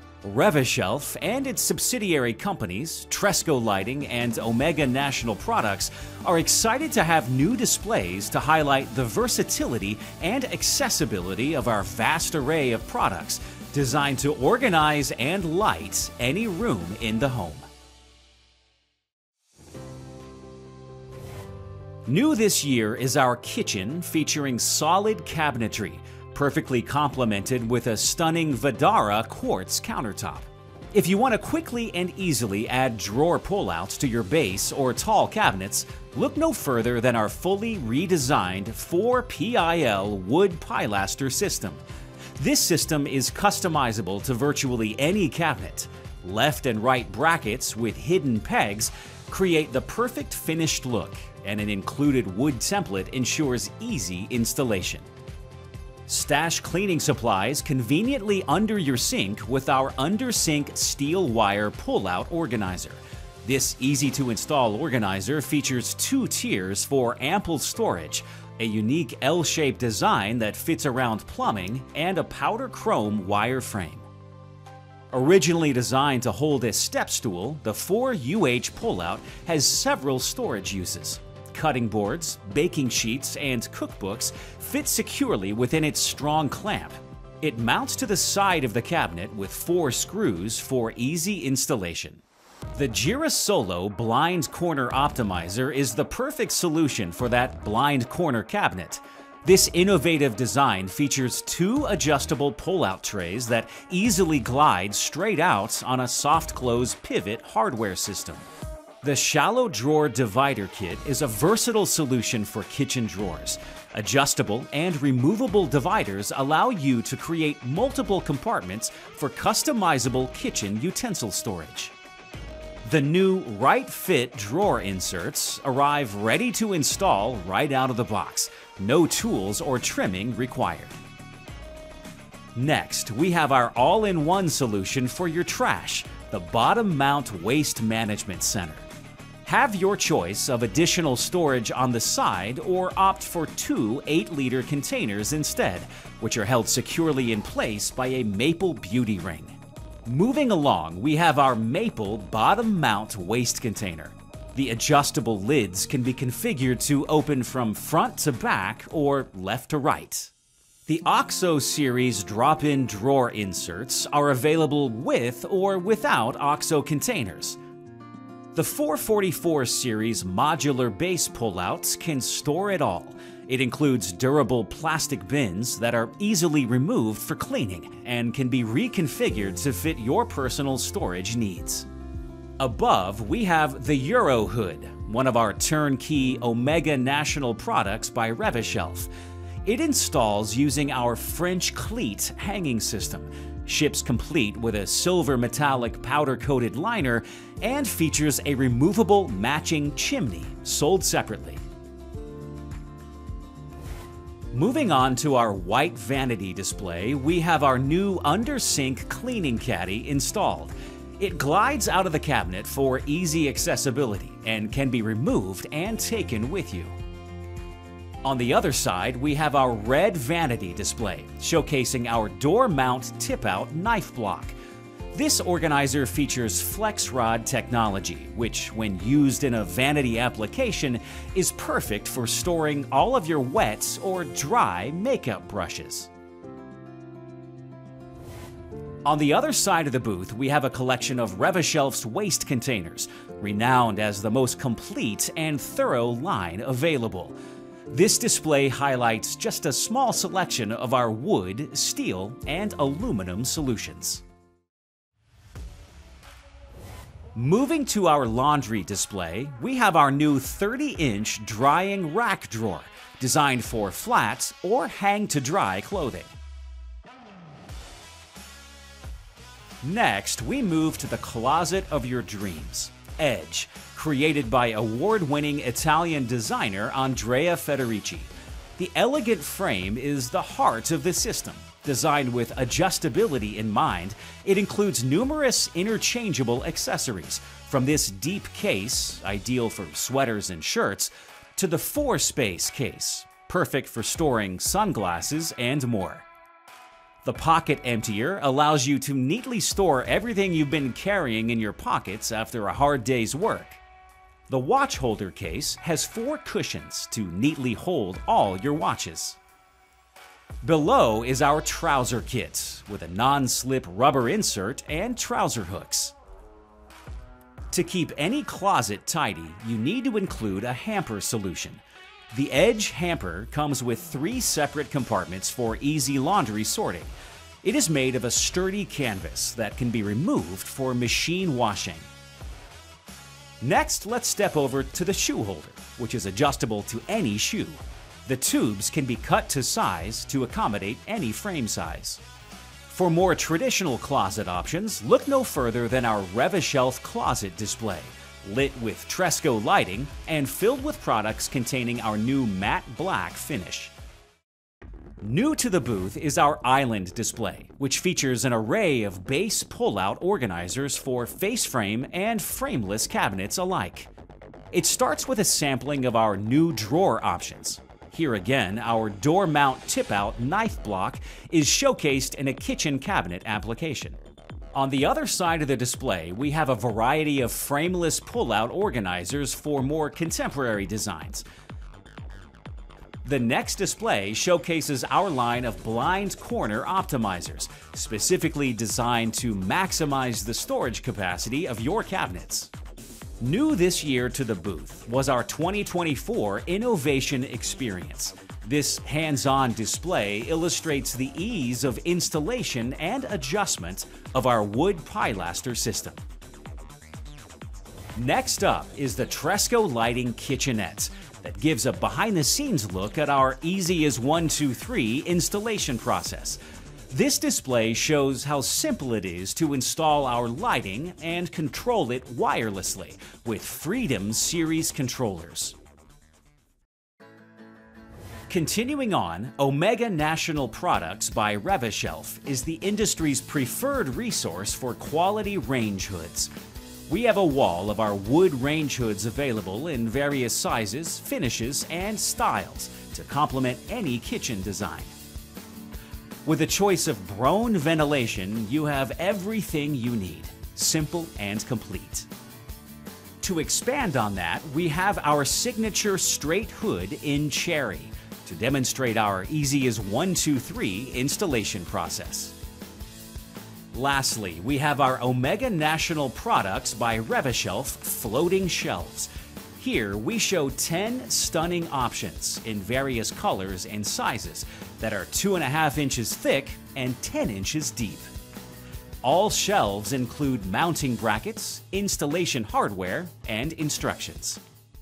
Rev-A-Shelf and its subsidiary companies, Tresco Lighting and Omega National Products, are excited to have new displays to highlight the versatility and accessibility of our vast array of products designed to organize and light any room in the home. New this year is our kitchen featuring solid cabinetry, perfectly complemented with a stunning Vadara quartz countertop. If you want to quickly and easily add drawer pullouts to your base or tall cabinets, look no further than our fully redesigned 4PIL wood pilaster system. This system is customizable to virtually any cabinet. Left and right brackets with hidden pegs create the perfect finished look and an included wood template ensures easy installation. Stash cleaning supplies conveniently under your sink with our under-sink steel wire pull-out organizer. This easy-to-install organizer features two tiers for ample storage, a unique L-shaped design that fits around plumbing, and a powder chrome wire frame. Originally designed to hold a step stool, the 4UH pullout has several storage uses. Cutting boards, baking sheets, and cookbooks fit securely within its strong clamp. It mounts to the side of the cabinet with four screws for easy installation. The Gira Solo Blind Corner Optimizer is the perfect solution for that blind corner cabinet. This innovative design features two adjustable pull-out trays that easily glide straight out on a soft close pivot hardware system. The Shallow Drawer Divider Kit is a versatile solution for kitchen drawers. Adjustable and removable dividers allow you to create multiple compartments for customizable kitchen utensil storage. The new Right Fit drawer inserts arrive ready to install right out of the box. No tools or trimming required. Next, we have our all-in-one solution for your trash, the Bottom Mount Waste Management Center. Have your choice of additional storage on the side or opt for two 8-liter containers instead, which are held securely in place by a maple beauty ring. Moving along, we have our maple bottom mount waste container. The adjustable lids can be configured to open from front to back or left to right. The OXO series drop-in drawer inserts are available with or without OXO containers. The 444 series modular base pullouts can store it all. It includes durable plastic bins that are easily removed for cleaning and can be reconfigured to fit your personal storage needs. Above, we have the Euro Hood, one of our turnkey Omega National products by Rev-A-Shelf. It installs using our French cleat hanging system, ships complete with a silver metallic powder coated liner, and features a removable matching chimney sold separately. Moving on to our white vanity display, we have our new under-sink cleaning caddy installed. It glides out of the cabinet for easy accessibility and can be removed and taken with you. On the other side, we have our red vanity display, showcasing our door mount tip-out knife block. This organizer features flex rod technology, which, when used in a vanity application, is perfect for storing all of your wet or dry makeup brushes. On the other side of the booth, we have a collection of Rev-A-Shelf's waste containers, renowned as the most complete and thorough line available. This display highlights just a small selection of our wood, steel, and aluminum solutions. Moving to our laundry display, we have our new 30-inch drying rack drawer, designed for flat or hang-to-dry clothing. Next, we move to the closet of your dreams, Edge, created by award-winning Italian designer Andrea Federici. The elegant frame is the heart of the system, Designed with adjustability in mind, it includes numerous interchangeable accessories, from this deep case, ideal for sweaters and shirts, to the four space case, perfect for storing sunglasses and more. The pocket emptier allows you to neatly store everything you've been carrying in your pockets after a hard day's work. The watch holder case has four cushions to neatly hold all your watches. Below is our trouser kit with a non-slip rubber insert and trouser hooks. To keep any closet tidy, you need to include a hamper solution. The Edge hamper comes with three separate compartments for easy laundry sorting. It is made of a sturdy canvas that can be removed for machine washing. Next, let's step over to the shoe holder, which is adjustable to any shoe. The tubes can be cut to size to accommodate any frame size. For more traditional closet options, look no further than our Revashelf closet display, lit with Tresco lighting and filled with products containing our new matte black finish. New to the booth is our Island display, which features an array of base pull-out organizers for face frame and frameless cabinets alike. It starts with a sampling of our new drawer options. Here again, our door mount tip-out knife block is showcased in a kitchen cabinet application. On the other side of the display, we have a variety of frameless pull-out organizers for more contemporary designs, the next display showcases our line of blind corner optimizers, specifically designed to maximize the storage capacity of your cabinets. New this year to the booth was our 2024 Innovation Experience. This hands-on display illustrates the ease of installation and adjustment of our wood pilaster system. Next up is the Tresco Lighting Kitchenette, that gives a behind the scenes look at our Easy as 123 installation process. This display shows how simple it is to install our lighting and control it wirelessly with Freedom Series controllers. Continuing on, Omega National Products by Revashelf is the industry's preferred resource for quality range hoods. We have a wall of our wood range hoods available in various sizes, finishes, and styles to complement any kitchen design. With a choice of Broan ventilation, you have everything you need, simple and complete. To expand on that, we have our signature straight hood in cherry to demonstrate our easy as 1, 2, 3 installation process. Lastly, we have our Omega National Products by Revashelf floating shelves. Here, we show 10 stunning options in various colors and sizes that are 2.5 inches thick and 10 inches deep. All shelves include mounting brackets, installation hardware, and instructions.